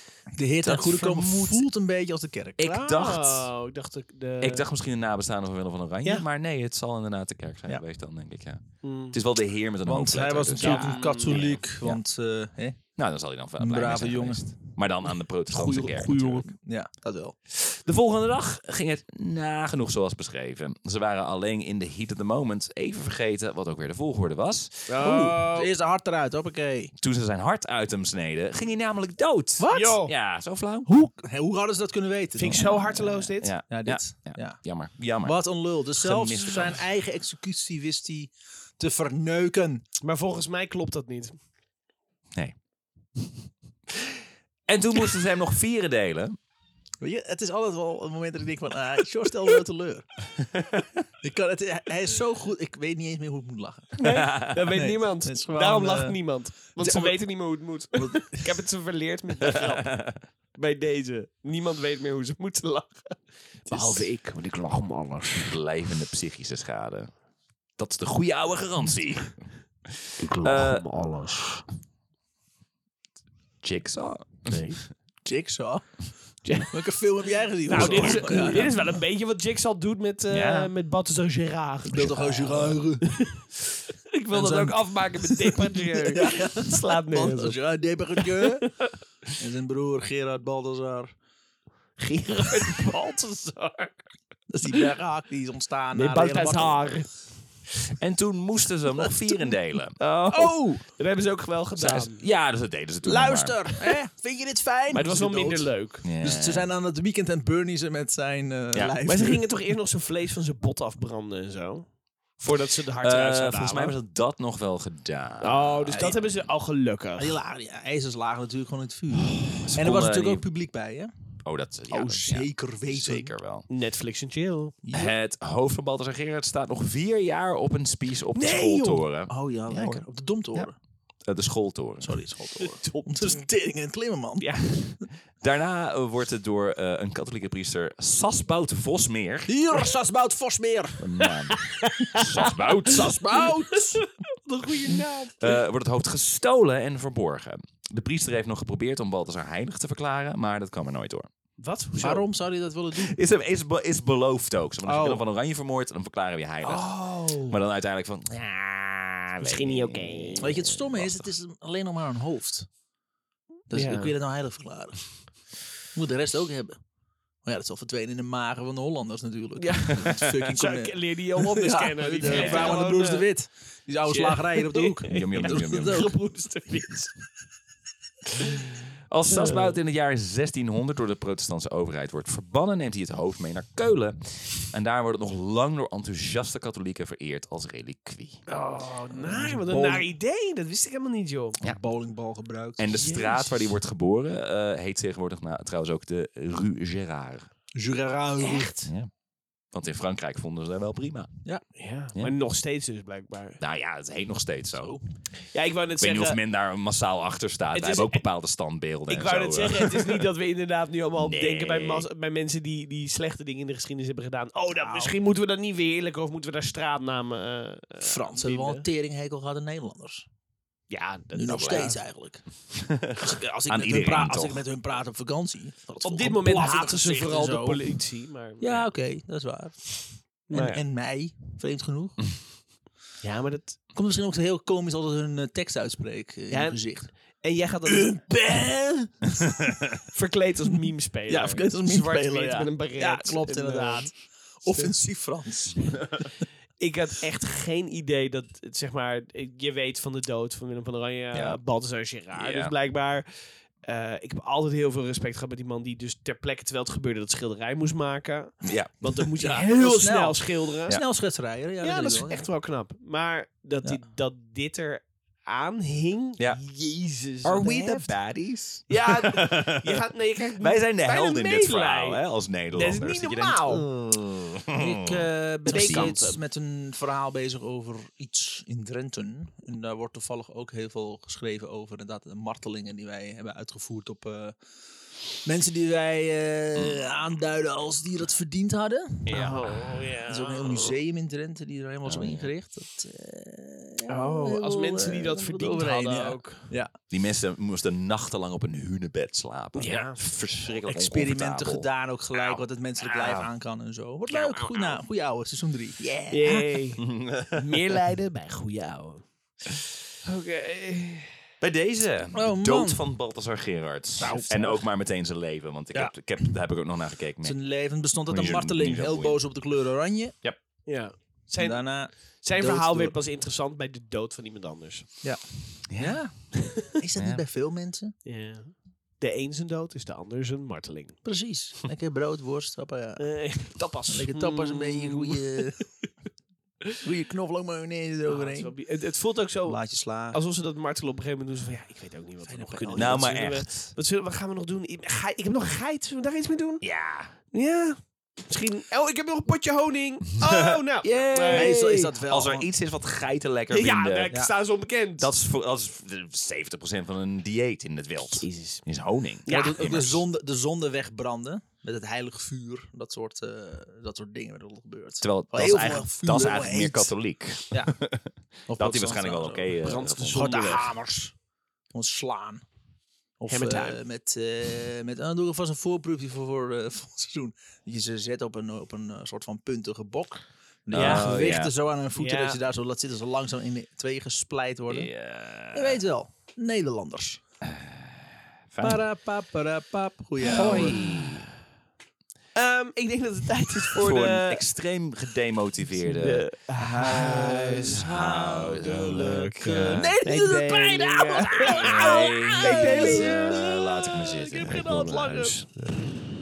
De heer ten Dat goede komen vermoed- voelt een beetje als de kerk. Ik dacht, Oh, ik dacht... dat De... ik dacht misschien een nabestaande van Willem van Oranje. Ja. Maar nee, het zal inderdaad de kerk zijn Ja. geweest dan, denk ik. Ja. Mm. Het is wel de heer met een Want hij hoofdletter, was dus natuurlijk ja. een katholiek. Want, eh, hè? Nou, dan zal hij dan wel Een blij mee brave zijn jongen. geweest. Maar dan aan de protestantse Goeie- kerk goeie natuurlijk. ja, dat wel. De volgende dag ging het nagenoeg zoals beschreven. Ze waren alleen in de heat of the moment even vergeten wat ook weer de volgorde was. Oh. Oeh, het eerste hart eruit, hoppakee. Toen ze zijn hart uit hem sneden, ging hij namelijk dood. Wat? Yo. Ja, zo flauw. Hoe, hè, hoe hadden ze dat kunnen weten? Vind ik dan? zo harteloos dit. Ja, Ja, dit. ja, ja. Jammer, jammer. Wat een lul. Dus zelfs Gemiste zijn kans. eigen executie wist hij te verneuken. Maar volgens mij klopt dat niet. En toen moesten ze hem nog vieren delen. Weet je, het is altijd wel een moment dat ik denk van, ah, George stel me teleur. ik kan het, hij- hij is zo goed, ik weet niet eens meer hoe ik moet lachen. Dat weet Nee, niemand. het is gewoon, Daarom eh, lacht niemand. Want ze de- weten niet meer hoe het moet. ik heb het ze verleerd met de grap. Bij deze. Niemand weet meer hoe ze moeten lachen. Behalve ik, want ik lach om alles. Blijvende psychische schade. Dat is de goede oude garantie. Eh, Ik lach om alles. Jigsaw. Jigsaw? Welke film heb jij gezien? Nou, dit is, Ja, ja. dit is wel een beetje wat Jigsaw doet met, eh Ja. met Balthazar Gerard. Ik wil toch gewoon Girard. Ik wil En dat zijn- ook afmaken met Depardieu. Dat slaat nergens op. Balthazar Debergetje. En zijn broer Gerard Balthazar. Gerard Balthazar. Dat is die berghaak die is ontstaan. Nou, Nee, na de hele Balthazar. En toen moesten ze hem nog vieren delen. Oh, battle. Oh, dat hebben ze ook wel Zij- gedaan. Ja, dus dat deden ze toen. nog maar. luister. Hè? Vind je dit fijn? Maar het was wel minder leuk. Ja. Dus ze zijn aan het weekend en burnie ze met zijn eh Ja, lijf. Maar ze gingen toch eerst nog zijn vlees van zijn bot afbranden en zo? Voordat ze de hart Eh, eruit zouden volgens mij halen. hebben ze dat nog wel gedaan. Oh, dus dat hebben ze al gelukkig. Heel aardig. Ah, Ja, ijzers lagen natuurlijk gewoon in het vuur. Ze en er was konden natuurlijk ook die- publiek bij, hè? Oh, dat, ja, oh, dat- ja, zeker weten. zeker wel. Netflix en chill. Het hoofd van Balthazar Gerard staat nog vier jaar op een spies op de Nee, schooltoren. Oh ja, lekker. hoor. Op de domtoren. Eh, de schooltoren. Sorry, schooltoren. Het is een tering en klimmerman. Ja. Daarna eh, wordt het door eh, een katholieke priester Sasbout Vosmeer. Hier, Sasbout Vosmeer. Man. Sasbout. Sasbout. Wat een goede naam. Eh, wordt het hoofd gestolen en verborgen. De priester heeft nog geprobeerd om Balthazar heilig te verklaren, maar dat kwam er nooit door. Wat? Hoezo? Waarom zou hij dat willen doen? Is, hem- is, be- is beloofd ook. Zo van, Als je Oh. Willem van Oranje vermoord, dan verklaren we je heilig. Maar dan uiteindelijk van... "Ah, Misschien weet niet ik oké. Weet je, het stomme is, het is alleen nog maar een hoofd. Dus Ja. ik wil het nou heilig verklaren. Moet de rest ook hebben. Maar ja, dat zal verdwenen in de magen van de Hollanders natuurlijk. Ja. Dat Fucking Zo, ik leer die al op te scannen. Die de vreten vrouw en de gewoon, broers de eh, Wit. Die oude shit. slagerij hier op de hoek. Jam, jam, jam, jam, jam. Dat ook. Gebroeders de Wit. Als Sasbout in het jaar 1600 door de protestantse overheid wordt verbannen, neemt hij het hoofd mee naar Keulen. En daar wordt het nog lang door enthousiaste katholieken vereerd als reliquie. Oh, naar, wat een Bol. naar idee. Dat wist ik helemaal niet, joh. Ja. Bowlingbal gebruikt. En de straat waar hij Jezus. wordt geboren eh, heet tegenwoordig na, trouwens ook de Rue Gérard. Jurarau. Echt? Want in Frankrijk vonden ze dat wel prima. Ja. Maar nog steeds dus, blijkbaar. Nou ja, het heet nog steeds zo. Ik Ja, ik wou net weet niet of zeggen... men daar massaal achter staat. Het Wij is- hebben ook bepaalde standbeelden. en Ik wou zo, net eh. zeggen, het is niet dat we inderdaad nu allemaal Nee. denken bij, mas- bij mensen die, die slechte dingen in de geschiedenis hebben gedaan. Oh, Nou. dan, misschien moeten we dat niet verheerlijken of moeten we daar straatnamen... eh, eh, Frans hebben we wel een vinden. teringhekel gehad de Nederlanders. Ja, dat Nu is nog waar. steeds eigenlijk. Als ik, als ik, Aan met, hun iedereen praat, als toch? ik met hun praat op vakantie. Op dit moment haten ze vooral de politie. Maar, Ja, oké, dat is waar. En, Maar Nou ja. en mij, vreemd genoeg. ja, maar dat... Komt misschien ook heel komisch als ik hun eh, tekst uitspreek eh, in Ja, hun en- gezicht. En jij gaat dat dus Ben! verkleed als meme spelen. Ja, verkleed als meme speler, Zwart-wit ja. met een baret. Ja, klopt En, eh, inderdaad. Offensief Frans. ik had echt geen idee dat, het, zeg maar, ik- je weet van de dood van Willem van Oranje, Ja. eh, Balthazar Gerard. Ja. Dus blijkbaar, eh, ik heb altijd heel veel respect gehad met die man die dus ter plekke, terwijl het gebeurde, dat schilderij moest maken. Ja, Want dan moest je Ja, heel heel snel, snel. schilderen. Ja, Snel schetserijen. Ja, weet dat ik is wel, echt wel knap. Maar dat, Ja. die, dat dit er aan hing, Ja. jezus. Are wat we the heft. baddies? Ja, je gaat, nee, je krijgt Wij zijn de bijna helden in dit medelijden. verhaal, hè, als Dat oh, Nederlanders. is niet je "Oh." normaal. Ik Hmm. eh, ben Precies. steeds met een verhaal bezig over iets in Drenthe. En daar wordt toevallig ook heel veel geschreven over inderdaad, de martelingen die wij hebben uitgevoerd op eh, mensen die wij eh, Hmm. aanduiden als die dat verdiend hadden. Ja. Oh, ja. Er is ook een heel museum in Drenthe die er helemaal zo ja. ingericht. Dat, eh, ja, Oh, Als mensen die eh, dat verdiend hadden ja. ook. Ja, Die mensen moesten nachtenlang op een hunebed slapen. Ja. Verschrikkelijk experimenten oncomfortabel. gedaan ook gelijk, wat het menselijk lijf aan kan en zo. Wordt leuk, goeie, na, goeie ouwe, seizoen 3. Yeah. Yay. Meer lijden bij goeie ouwe. Oké. Bij deze. Oh, de dood man. van Balthasar Gerards. Nou, en ook maar meteen zijn leven. Want ik Ja. heb, ik heb, daar heb ik ook nog naar gekeken. Nee. Zijn leven bestond uit Moet een je marteling. niet zo Heel boeien. boos op de kleur oranje. Ja. En Zijn, daarna... zijn dood verhaal door- werd pas interessant bij de dood van iemand anders. Ja. Is dat Ja. niet bij veel mensen? Ja. De een zijn dood is de ander zijn marteling. Precies. Lekker brood, worst, hoppa, ja. Eh, tapas. Lekker tapas, een beetje Mm. goede... goede knoflook mayonaise Ah, het, is eroverheen. wel bi- het, het voelt ook zo Laat je slaan. alsof ze dat martelen op een gegeven moment doen. Zo van, ja, ik weet ook niet wat we Fijne nog pijn. kunnen doen. Nou, Wat maar zullen we- echt. wat, zullen, wat gaan we nog doen? Ik, ge- ik heb nog een geit. Zullen we daar iets mee doen? Ja. Ja. Misschien. Oh, ik heb nog een potje honing. Oh, nou. Yay! Nee. Meestal is dat wel. Als er iets is wat geiten lekker Ja, vinden. daar Ja. staan ze onbekend. eh, Dat is, voor, dat is 70% van een dieet in het wild. Jezus. Is honing. Ja, Ja, de, de, immers. zonde, de zonde wegbranden. Met het heilig vuur. Dat soort, eh, dat soort dingen werden er gebeurd. Terwijl dat Heel is veel eigenlijk, vuur, dat is eigenlijk heet. meer katholiek. Ja. Of Dat die waarschijnlijk wel oké. eh, Brandt de dat zon. Grote Zonder weg. hamers. Ons slaan. Of Hammertime. eh, met, eh met ah, doe alvast een voorproefje voor, voor, eh, voor het seizoen. Dat je ze zet op een, op een eh, soort van puntige bok. En Ja. ja, gewichten Ja. zo aan hun voeten Ja. dat je daar zo laat zitten. Zo langzaam in twee gespleit worden. Ja. Je weet wel, Nederlanders. Eh, Fijn. Parapap, parapap. Goeie ouwe. Ehm, ik denk dat het tijd is voor, Voor een de... extreem gedemotiveerde... de huishoudelijke... Nee, dat doet het pijn. mededelingen. Nee, deel deze, het. eh, laat ik me zitten. Ik heb geen wil hand naar langer. huis.